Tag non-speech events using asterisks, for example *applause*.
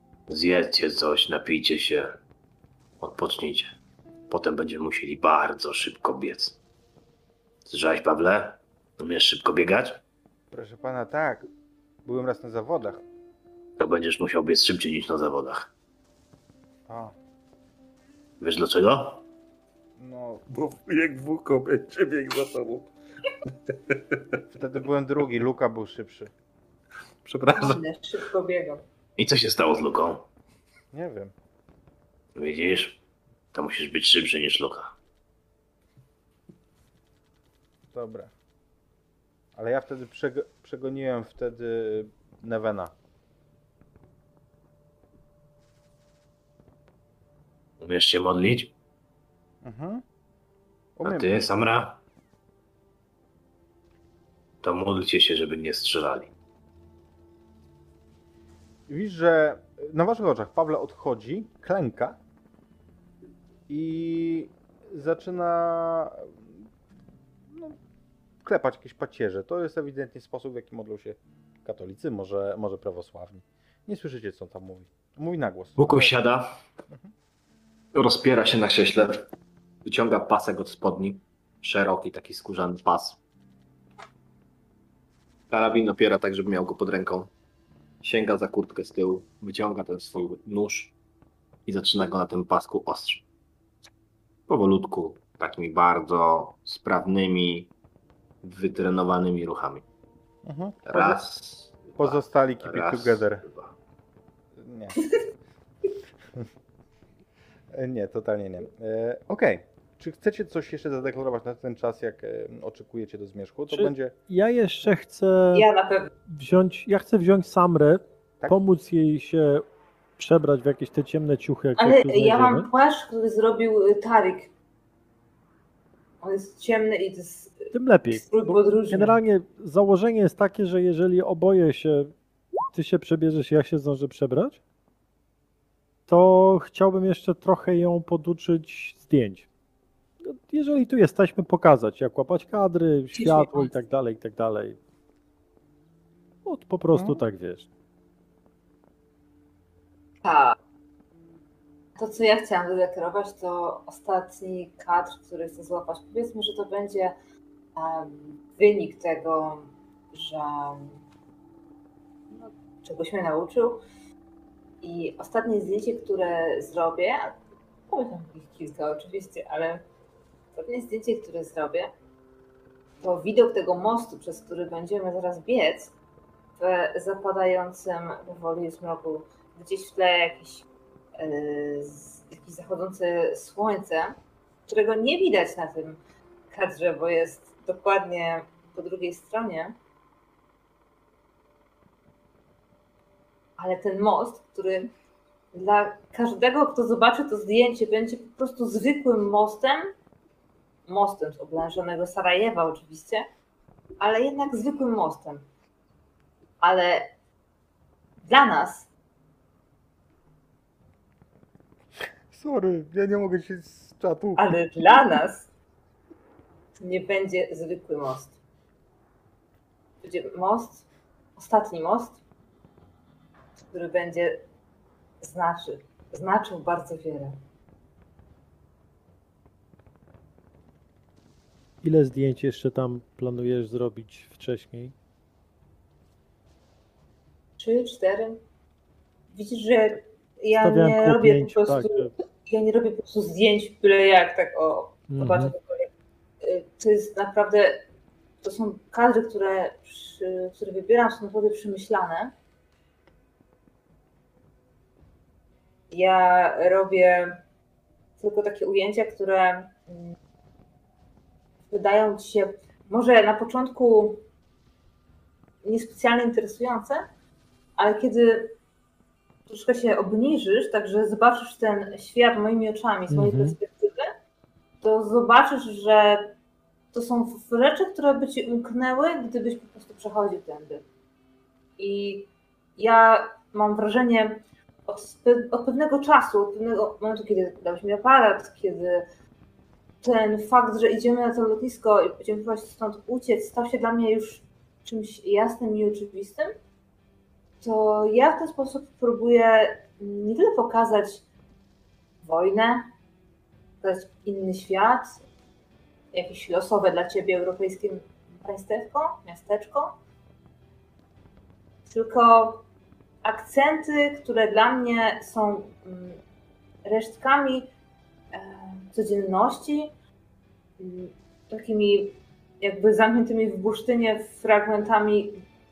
zjedzcie coś, napijcie się, odpocznijcie. Potem będziemy musieli bardzo szybko biec. Słyszałeś, Pawle? Umiesz szybko biegać? Proszę pana, tak. Byłem raz na zawodach. To będziesz musiał biec szybciej niż na zawodach. A, Wiesz dlaczego? no Bo jak włóko będzie biegł za tobą. wtedy byłem drugi, Luka był szybszy. Przepraszam. Szybko biegam. I co się stało z Luką? Nie wiem. Widzisz? To musisz być szybszy niż Luka. Dobra. Ale ja wtedy przeg- przegoniłem wtedy Nevena. Umiesz się modlić? Mhm. A Umiem. ty, Samra? To módlcie się, żeby nie strzelali. Widzisz, że na waszych oczach Pawle odchodzi, klęka i zaczyna no, klepać jakieś pacierze. To jest ewidentnie sposób, w jaki modlą się katolicy, może, może prawosławni. Nie słyszycie, co tam mówi. Mówi na głos. Łuku siada, rozpiera się na krześle, wyciąga pasek od spodni, szeroki taki skórzany pas. Karabin opiera tak, żeby miał go pod ręką. Sięga za kurtkę z tyłu, wyciąga ten swój nóż i zaczyna go na tym pasku ostrzyć. Powolutku, takimi bardzo sprawnymi, wytrenowanymi ruchami. Mhm. Raz, Pozostali keep it raz, together. dwa. Nie. *laughs* nie, totalnie nie. E, Okej. Czy chcecie coś jeszcze zadeklarować na ten czas, jak e, oczekujecie do zmierzchu? To Czy- będzie. Ja jeszcze chcę Ja na pewno. wziąć, ja chcę wziąć Samrę, Tak? pomóc jej się przebrać w jakieś te ciemne ciuchy, jak Ale ja mam płaszcz, który zrobił y, Tarik. On jest ciemny i to jest Tym lepiej. generalnie założenie jest takie, że jeżeli oboje się, ty się przebierzesz, ja się zdążę przebrać, to chciałbym jeszcze trochę ją poduczyć zdjęć. No, Jeżeli tu jesteśmy, pokazać, jak łapać kadry, światło i tak dalej, i tak dalej. No, po prostu No. tak wiesz. Tak. To, co ja chciałam zadeklarować, to ostatni kadr, który chcę złapać. Powiedzmy, że to będzie em, wynik tego, że no, czegoś mnie nauczył. I ostatnie zdjęcie, które zrobię, powiem tam kilka oczywiście, ale ostatnie zdjęcie, które zrobię, to widok tego mostu, przez który będziemy zaraz biec w zapadającym powoli zmroku gdzieś w tle jakiś, yy, z- jakieś zachodzące słońce, którego nie widać na tym kadrze, bo jest dokładnie po drugiej stronie. Ale ten most, który dla każdego, kto zobaczy to zdjęcie, będzie po prostu zwykłym mostem, mostem z oblężonego Sarajewa oczywiście, ale jednak zwykłym mostem. Ale dla nas Sorry, ja nie mogę się z czatu. Ale dla nas nie będzie zwykły most. Będzie most, ostatni most, który będzie znaczy, znaczył bardzo wiele. Ile zdjęć jeszcze tam planujesz zrobić wcześniej? Trzy, cztery. Widzisz, że ja Stawiałem nie robię pięć, po prostu, tak, że- ja nie robię po prostu zdjęć byle jak, tak o, zobaczę cokolwiek. Y, To jest naprawdę, to są kadry, które, przy, które wybieram, są naprawdę przemyślane. Ja robię tylko takie ujęcia, które mm, wydają ci się może na początku niespecjalnie interesujące, ale kiedy troszkę się obniżysz, także zobaczysz ten świat moimi oczami, z mojej Mhm. perspektywy, to zobaczysz, że to są rzeczy, które by ci umknęły, gdybyś po prostu przechodził tędy. I ja mam wrażenie, od, od pewnego czasu, od pewnego momentu, kiedy dałeś mi aparat, kiedy ten fakt, że idziemy na to lotnisko i będziemy próbować stąd uciec, stał się dla mnie już czymś jasnym i oczywistym, to ja w ten sposób próbuję nie tyle pokazać wojnę, pokazać inny świat, jakieś losowe dla ciebie europejskie państewko, miasteczko, tylko akcenty, które dla mnie są mm, resztkami e, codzienności, mm, takimi jakby zamkniętymi w bursztynie fragmentami